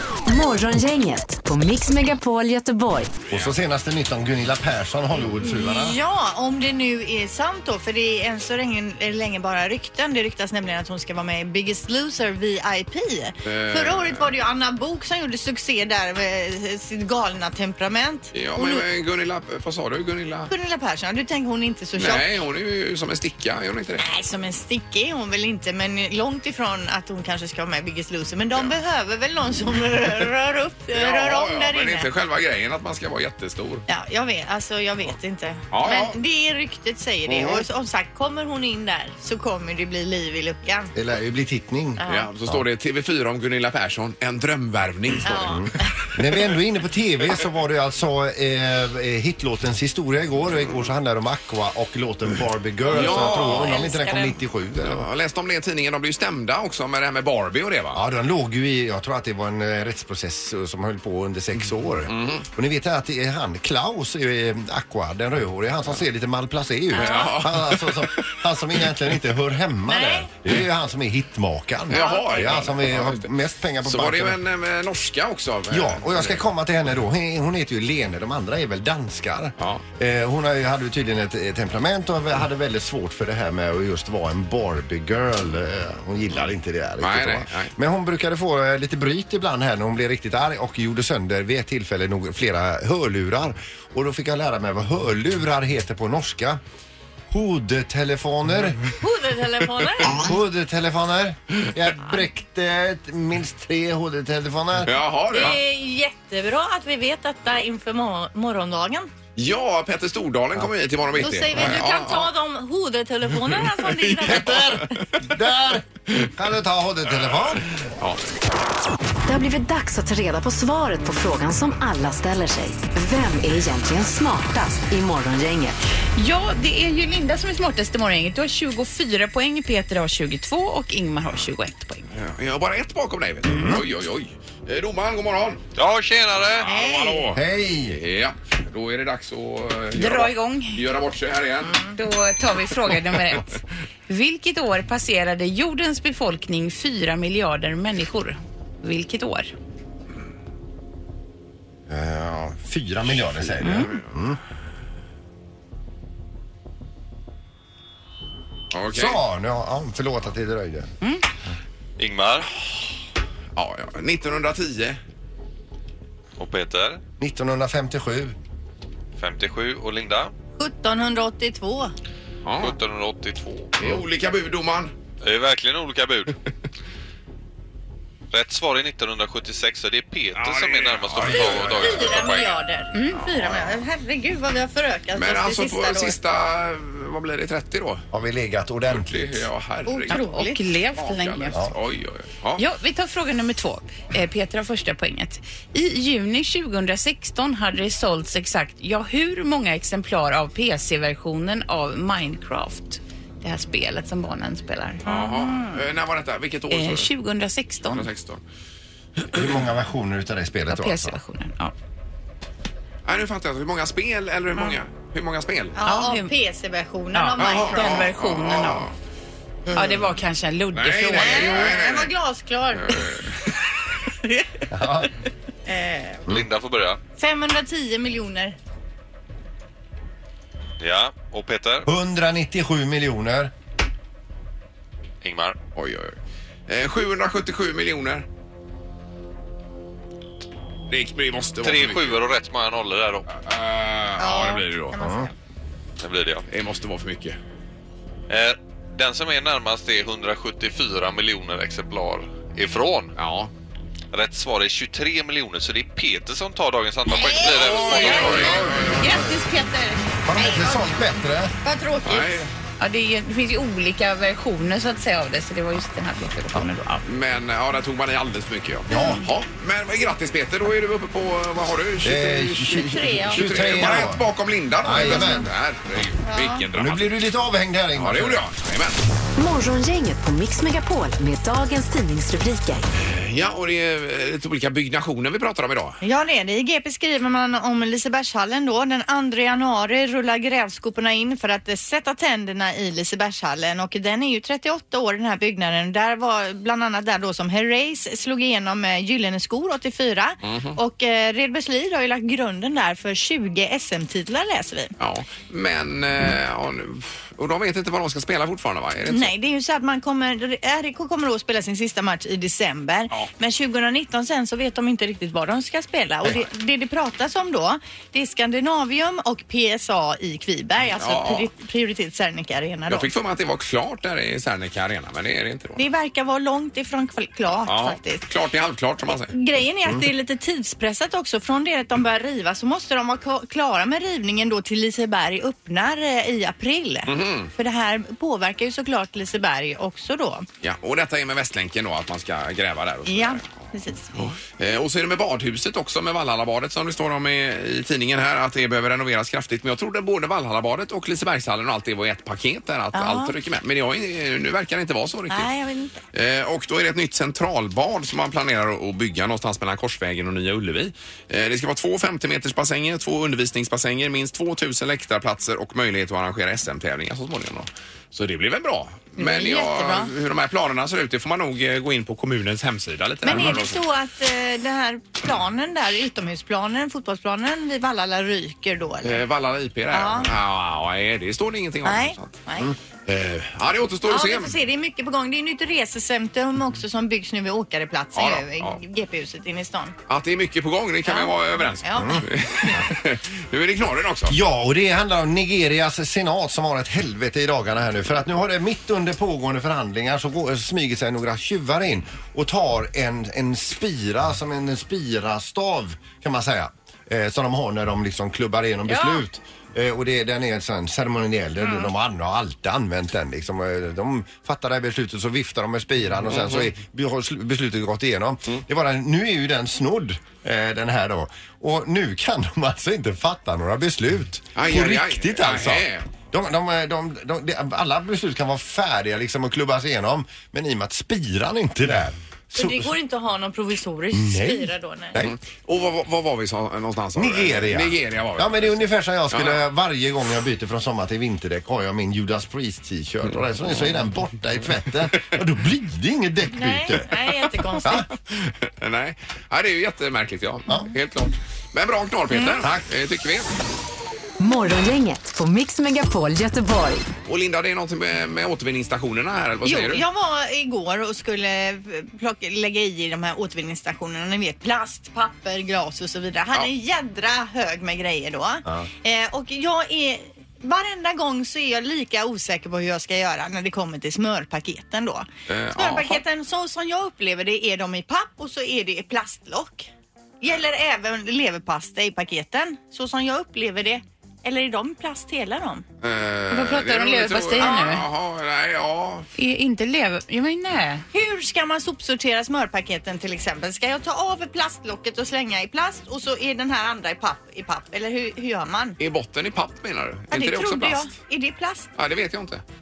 Morgongänget på Mix Megapol Göteborg. Och så senaste nytt om Gunilla Persson, Hollywoodfruarna. Ja, om det nu är sant då, för det är än så länge, eller länge bara rykten. Det ryktas nämligen att hon ska vara med i Biggest Loser VIP. Eh. Förra året var det ju Anna Bok som gjorde succé där med eh, sitt galna temperament. Ja, och men nu, eh, Gunilla, vad sa du? Gunilla? Gunilla Persson, du tänker hon är inte så tjock? Nej. Nej, hon är ju som en sticka, är hon inte det? som en sticka är hon väl inte, men långt ifrån att hon kanske ska vara med i Biggest Loser. Men de behöver väl någon som rör, rör upp, rör men om där det är inne. inte själva grejen att man ska vara jättestor. Ja, jag vet, alltså jag vet inte. Ja, men ja. det är ryktet säger det. Mm. Och som sagt, kommer hon in där så kommer det bli liv i luckan. Det lär ju bli tittning. Ja. så står det TV4 om Gunilla Persson, en drömvärvning. Står det. Ja. När vi ändå är inne på TV så var det alltså eh, eh, hitlåtens historia igår och igår så handlade det om Aqua och låten Barbie Girl. Ja, så jag tror, undrar om inte älskar den kom den. 97 eller Ja, vad. Jag läste om det i tidningen, de blev ju stämda också med det här med Barbie och det va? Ja, den låg ju i, jag tror att det var en eh, rättsprocess eh, som höll på under sex Mm. år. Och ni vet att det är han, Klaus, eh, Aqua, den rödhårige, han som ser lite malplacé ut. Han, alltså, som, han som egentligen inte hör hemma Nej. där. Det är ju han som är hitmakaren. Jaha, det är ja. han som är, Ja, just har mest pengar på Så var det banken. ju en eh, norska också. Ja, och jag eh, ska komma till henne då. Hon hon heter ju Lene, de andra är väl danskar. Ja. Eh, Hon har ju- hade ju tydligen ett eh, temperament och hade väldigt svårt för det här med att just vara en Barbie-girl. Eh, Hon gillar inte det där Nej, va? nej, nej. Men hon brukade få eh, lite bryt ibland här när hon blev riktigt arg och gjorde sönder vid ett tillfälle nog flera hörlurar. Och då fick jag lära mig vad hörlurar heter på norska. Hodetelefoner. Mm. Hodertelefoner! Hodetelefoner. Jag bräckte ett- minst tre hodetelefoner. Jaha, Det du. är jättebra att vi vet detta inför mor- morgondagen. Ja, Petter Stordalen kommer hit imorgon Då bitti. säger vi att du Ja, kan ta ja. de hodertelefonerna från din Petter! Där kan du ta hoddetelefon. Ja. Det har blivit dags att ta reda på svaret på frågan som alla ställer sig. Vem är egentligen smartast i Morgongänget? Ja, det är ju Linda som är smartast i morgongänget. Du har 24 poäng, Peter har 22 och Ingmar har 21 poäng. Ja, Jag har bara ett bakom dig. Vet du. Mm. Oj, oj, oj. Eh, Domaren, god morgon. Ja, tjenare! Hallå, hallå. Hej! Ja, då är det dags att eh, Dra göra bort- igång. Göra bort sig här igen. Då tar vi fråga nummer ett. Vilket år passerade jordens befolkning 4 miljarder människor? Vilket år? Ja, fyra miljarder säger du. Mm. Okej. Så, nu, ja, förlåt att det dröjde. Ingmar Ja, ja. 1910. och Peter, 1957. 57 och Linda, 1782. Ja. 1782. Det är olika bud, domaren. Det är verkligen olika bud. Rätt svar är 1976 så det är Peter Ja, som det är- är närmast att ja, få det är- ta dagens första 4 poäng. miljarder. Mm, 4 miljarder. Herregud vad vi har förökat Men oss alltså det på sista, sista sista, vad blir det, 30 då? Har vi legat Det, ordentligt? ja, herregud. Och Otroligt. levt länge. Ja. Oj, oj, oj. Ja. Ja, vi tar fråga nummer två. Eh, Peter har första poänget. I juni 2016 hade det sålts exakt, ja hur många exemplar av PC-versionen av Minecraft? det här spelet som barnen spelar. Jaha. Eh, När var detta? Vilket år? sa Eh, du? 2016 2016. Hur många versioner utav det var spelet var alltså? PC-versionen. Ja. Nej, nu fattar jag. Hur många spel eller hur många? Hur många spel? Ja, Ja, av PC-versionen Ja. av Jaha. Minecraft. Den versionen, ja. ja. ja, det var kanske en luddig Nej, fråga. nej, nej. Den var glasklar. Ja. Linda får börja. 510 miljoner. Ja, och Peter? 197 miljoner. Ingmar? Oj, oj, oj. Eh, 777 miljoner. Det, det måste vara Tre för mycket. sjuor och rätt många nollor där då. Eh, ja, det blir det då. kan man säga. Det blir det ja. Det måste vara för mycket. Eh, Den som är närmast är 174 miljoner exemplar ifrån. Ja. Rätt svar är 23 miljoner så det är Peter som tar dagens andra poäng. Det blir det även småningom. Grattis Peter! Har de inte sålt bättre? Vad tråkigt. Nej, Ja, det, är, ju- det finns ju olika versioner så att säga av det så det var just den här Peter-versionen då. Ja. men ja, där tog man i alldeles för mycket. Ja. Jaha. Men men grattis Peter, då är du uppe på, vad har du? 23? Eh, 23, ja. 23 ja. bara ett bakom Linda då. Jajamän. Herregud, Vilken Nu dramatik. blir du lite avhängd här Ingmar. Ja, det gjorde jag. Jajamän. Morgongänget på Mix Megapol med dagens tidningsrubriker. Ja, och det är eh, lite olika byggnationer vi pratar om idag. Ja, det är det. I GP skriver man om Lisebergshallen då. Den 2 januari rullar grävskoporna in för att eh, sätta tänderna i Lisebergshallen och den är ju 38 år den här byggnaden. Där var bland annat där då som Herreys slog igenom eh, Gyllene skor 84 och eh, Redbergslid har ju lagt grunden där för 20 SM-titlar läser vi. Ja, men... eh, ja, nu- Och de vet inte vad de ska spela fortfarande, va? Är det inte Nej, det är ju så att man kommer, RIK kommer då att spela sin sista match i december. Ja. Men 2019 sen så vet de inte riktigt vad de ska spela. Och det, det det pratas om då, det är Skandinavium och PSA i Kviberg, alltså Ja. priori- prioritet Serneke Arena Så? då. Jag fick för mig att det var klart där i Serneke Arena, men det är det inte då. Det verkar vara långt ifrån kval- klart ja, faktiskt. Klart är halvklart, som man säger. Grejen är att det är lite tidspressat också. Från det att de börjar riva så måste de vara ka- klara med rivningen då till Liseberg öppnar eh, i april. Mhm. För det här påverkar ju såklart Liseberg också då. Ja, och detta är med Västlänken då, att man ska gräva där. Och så Ja, vidare. precis. Eh, Och så är det med badhuset också, med Vallhallabadet som det står om i, i tidningen här, att det behöver renoveras kraftigt. Men jag trodde både Vallhallabadet och Lisebergshallen och allt det var i ett paket där, att Ja. allt rycker med. Men jag, är- eh, nu verkar det inte vara så riktigt. Nej, jag vet inte. Eh, Och då är det ett nytt centralbad som man planerar att- att bygga någonstans mellan Korsvägen och Nya Ullevi. Eh, Det ska vara två 50 meters bassänger, två undervisningsbassänger, minst 2000 läktarplatser och möjlighet att arrangera SM-tävlingar så småningom. Då. Så det blir väl bra. Men blir ja, jättebra. hur de här planerna ser ut, det får man nog eh, gå in på kommunens hemsida lite Men närmare är det då. så att eh, den här planen där, utomhusplanen, fotbollsplanen vid Vallala ryker då eller? Eh, Vallala IP där ja. Ja. Ja, nej, det står det ingenting om. Nej. Så att- Nej. Eh, Ja, det återstår Ja, att vi se. får se. Det är mycket på gång. Det är nytt resecentrum också som byggs nu vid Åkareplatsen, Ja då, ju, i ja. GP-huset inne i stan. Att det är mycket på gång, det kan vi Ja. vara överens om. Mm. Ja. nu är det knorren också. Ja, och det handlar om Nigerias senat som har ett helvete i dagarna här nu. För att nu har det mitt under pågående förhandlingar så går, smyger sig några tjuvar in och tar en, en spira, som en spirastav kan man säga. Eh, som de har när de liksom klubbar igenom beslut. Eh, och det, den är en sån ceremoniell, mm. de har har alltid använt den liksom. Eh, De fattar det här beslutet så viftar de med spiran och sen Mm. så är, har sl- beslutet gått igenom. Det var den, nu är ju den snodd, eh, den här då. Och nu kan de alltså inte fatta några beslut. Aj, på aj, aj. riktigt alltså. Nähä. De, de, de, de, de, alla beslut kan vara färdiga liksom och klubbas igenom men i och med att spiran inte är där. Så det går inte att ha någon provisorisk spira då? Nej. Nej. Och vad, vad- vad var vi så, någonstans? sa du? Nigeria. Nigeria var vi. Ja men det är ungefär som jag skulle, varje gång jag byter från sommar till vinterdäck har jag min Judas Priest t-shirt och så, så är den borta i tvätten och då blir det inget Nej, däckbyte. nej, jättekonstigt. Nej. Nej, det är ju jättemärkligt ja. Helt klart. Men bra knorr Peter. Tack. Det tycker vi. Morgongänget på Mix Megapol Göteborg. Och Linda, det är något med, med återvinningsstationerna här eller vad Jo, säger du? jag var igår och skulle plocka, lägga i de här återvinningsstationerna. Ni vet plast, papper, glas och så vidare. Han är en jädra hög med grejer då. Eh, och jag är... Varenda gång så är jag lika osäker på hur jag ska göra när det kommer till smörpaketen då. Eh, Smörpaketen så som jag upplever det är de i papp och så är det i plastlock. Gäller även leverpasta i paketen så som jag upplever det. Eller är de plast hela de? Eh, Vad pratar det är du om nog lite leverpastej roligt. nu? Jaha, nej, ja. Är inte lever... Ja, men nej. Hur ska man sopsortera smörpaketen till exempel? Ska jag ta av plastlocket och slänga i plast och så är den här andra i papp? I papp? Eller hur, hur gör man? Är botten i papp menar du? Ja, är inte det också trodde plast? jag. Är det plast? Ja, det vet jag inte.